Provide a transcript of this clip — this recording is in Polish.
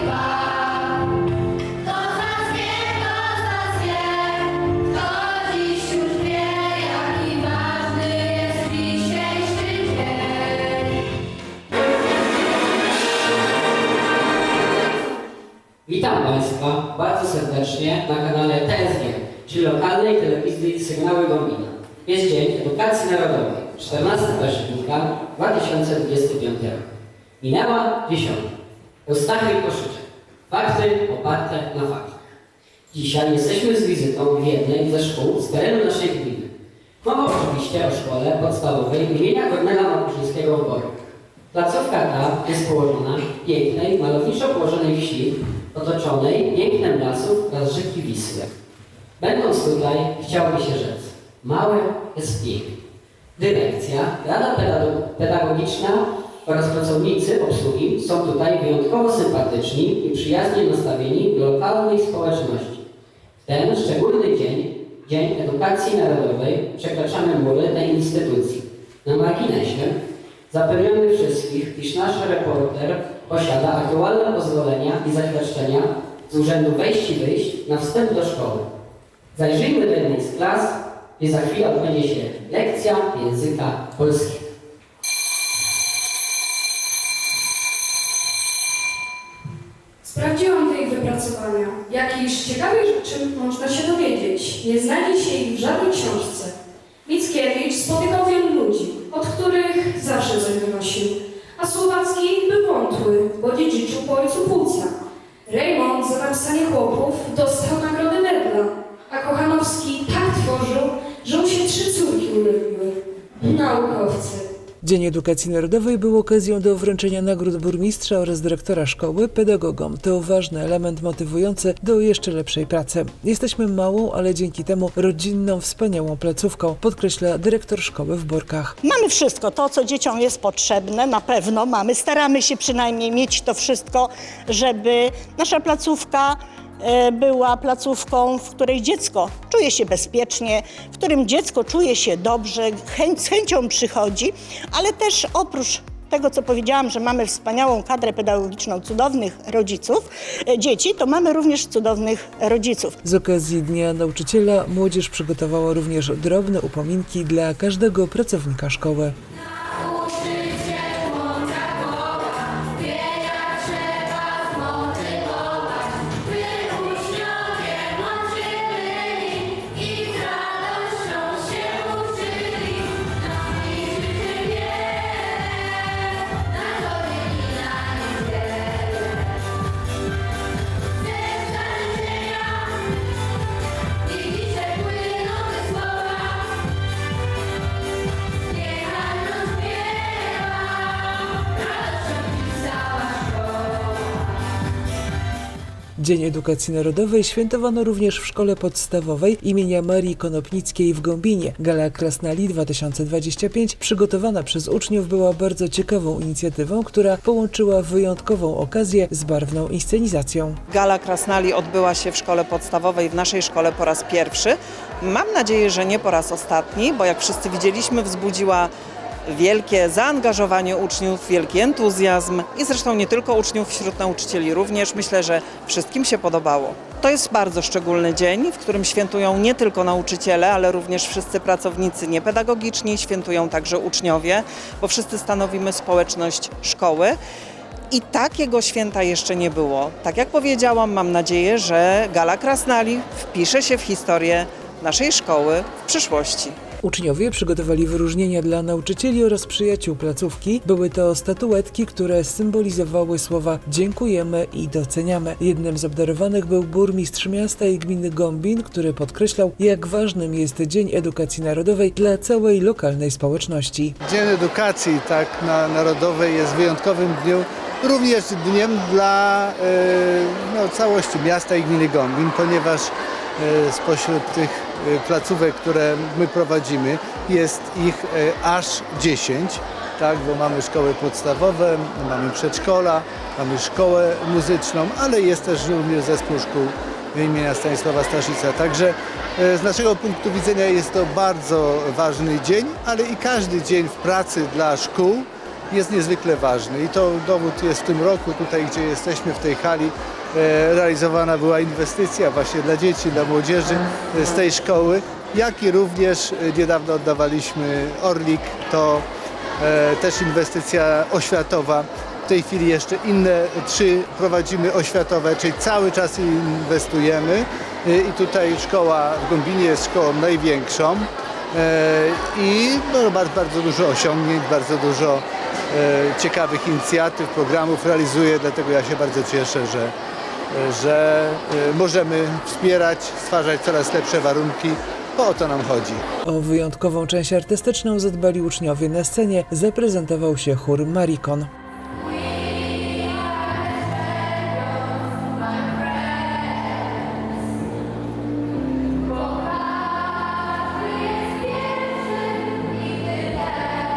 Państwa bardzo serdecznie na kanale TSG, czyli lokalnej telewizji Sygnały Gombina. Jest Dzień Edukacji Narodowej, 14 października 2025 rok. Minęła dziesiąta. Eustachy i koszyczek. Fakty oparte na faktach. Dzisiaj jesteśmy z wizytą w jednej ze szkół z terenu naszej gminy. Mowa oczywiście o szkole podstawowej imienia Kornela Makuszyńskiego w. Placówka ta jest położona w pięknej, malowniczo położonej wsi, otoczonej pięknem lasów oraz rzeki Wisły. Będąc tutaj, chciałoby się rzec, małe jest piękne. Dyrekcja, Rada Pedago- Pedagogiczna oraz pracownicy obsługi są tutaj wyjątkowo sympatyczni i przyjaźnie nastawieni do lokalnej społeczności. W ten szczególny dzień, Dzień Edukacji Narodowej, przekraczamy mury tej instytucji. Na marginesie zapewniamy wszystkich, iż nasz reporter posiada aktualne pozwolenia i zaświadczenia z Urzędu Wejść i Wyjść na wstęp do szkoły. Zajrzyjmy do jednej z klas, gdzie za chwilę odbędzie się lekcja języka polskiego. Sprawdziłam te ich wypracowania. Jakiż ciekawych rzeczy można się dowiedzieć. Nie znajdzie się ich w żadnej książce. Mickiewicz spotykał wielu ludzi, od których zawsze coś wynosił. A Słowacki bo dziedziczył po ojcu płuca. Raymond za napisanie chłopów dostał nagrodę Medla, a Kochanowski tak tworzył, że mu się trzy córki urodziły. Naukowcy. Dzień Edukacji Narodowej był okazją do wręczenia nagród burmistrza oraz dyrektora szkoły pedagogom. To ważny element motywujący do jeszcze lepszej pracy. Jesteśmy małą, ale dzięki temu rodzinną, wspaniałą placówką, podkreśla dyrektor szkoły w Borkach. Mamy wszystko, to co dzieciom jest potrzebne, na pewno mamy. Staramy się przynajmniej mieć to wszystko, żeby nasza placówka była placówką, w której dziecko czuje się bezpiecznie, w którym dziecko czuje się dobrze, chęć, z chęcią przychodzi, ale też oprócz tego, co powiedziałam, że mamy wspaniałą kadrę pedagogiczną, cudownych rodziców, e, dzieci, to mamy również cudownych rodziców. Z okazji Dnia Nauczyciela młodzież przygotowała również drobne upominki dla każdego pracownika szkoły. Dzień Edukacji Narodowej świętowano również w szkole podstawowej imienia Marii Konopnickiej w Gąbinie. Gala Krasnali 2025 przygotowana przez uczniów była bardzo ciekawą inicjatywą, która połączyła wyjątkową okazję z barwną inscenizacją. Gala Krasnali odbyła się w szkole podstawowej, w naszej szkole po raz pierwszy. Mam nadzieję, że nie po raz ostatni, bo jak wszyscy widzieliśmy, wzbudziła wielkie zaangażowanie uczniów, wielki entuzjazm i zresztą nie tylko uczniów, wśród nauczycieli również. Myślę, że wszystkim się podobało. To jest bardzo szczególny dzień, w którym świętują nie tylko nauczyciele, ale również wszyscy pracownicy niepedagogiczni, świętują także uczniowie, bo wszyscy stanowimy społeczność szkoły. I takiego święta jeszcze nie było. Tak jak powiedziałam, mam nadzieję, że Gala Krasnali wpisze się w historię naszej szkoły w przyszłości. Uczniowie przygotowali wyróżnienia dla nauczycieli oraz przyjaciół placówki. Były to statuetki, które symbolizowały słowa dziękujemy i doceniamy. Jednym z obdarowanych był burmistrz miasta i gminy Gombin, który podkreślał, jak ważnym jest Dzień Edukacji Narodowej dla całej lokalnej społeczności. Dzień Edukacji tak na narodowej jest wyjątkowym dniem, również dniem dla e, no, całości miasta i gminy Gombin, ponieważ e, spośród tych placówek, które my prowadzimy, jest ich e, aż 10, tak, bo mamy szkoły podstawowe, mamy przedszkola, mamy szkołę muzyczną, ale jest też również zespół szkół imienia Stanisława Staszica. Także e, z naszego punktu widzenia jest to bardzo ważny dzień, ale i każdy dzień w pracy dla szkół jest niezwykle ważny. I to dowód jest w tym roku, tutaj gdzie jesteśmy w tej hali, e, realizowana była inwestycja właśnie dla dzieci, dla młodzieży e, z tej szkoły, jak i również e, niedawno oddawaliśmy Orlik, to też inwestycja oświatowa. W tej chwili jeszcze inne trzy prowadzimy oświatowe, czyli cały czas inwestujemy i tutaj szkoła w Gąbinie jest szkołą największą i no, bardzo, bardzo dużo osiągnięć, bardzo dużo ciekawych inicjatyw, programów realizuje, dlatego ja się bardzo cieszę, że, że e, możemy wspierać, stwarzać coraz lepsze warunki, bo o to nam chodzi. O wyjątkową część artystyczną zadbali uczniowie. Na scenie zaprezentował się chór Marikon.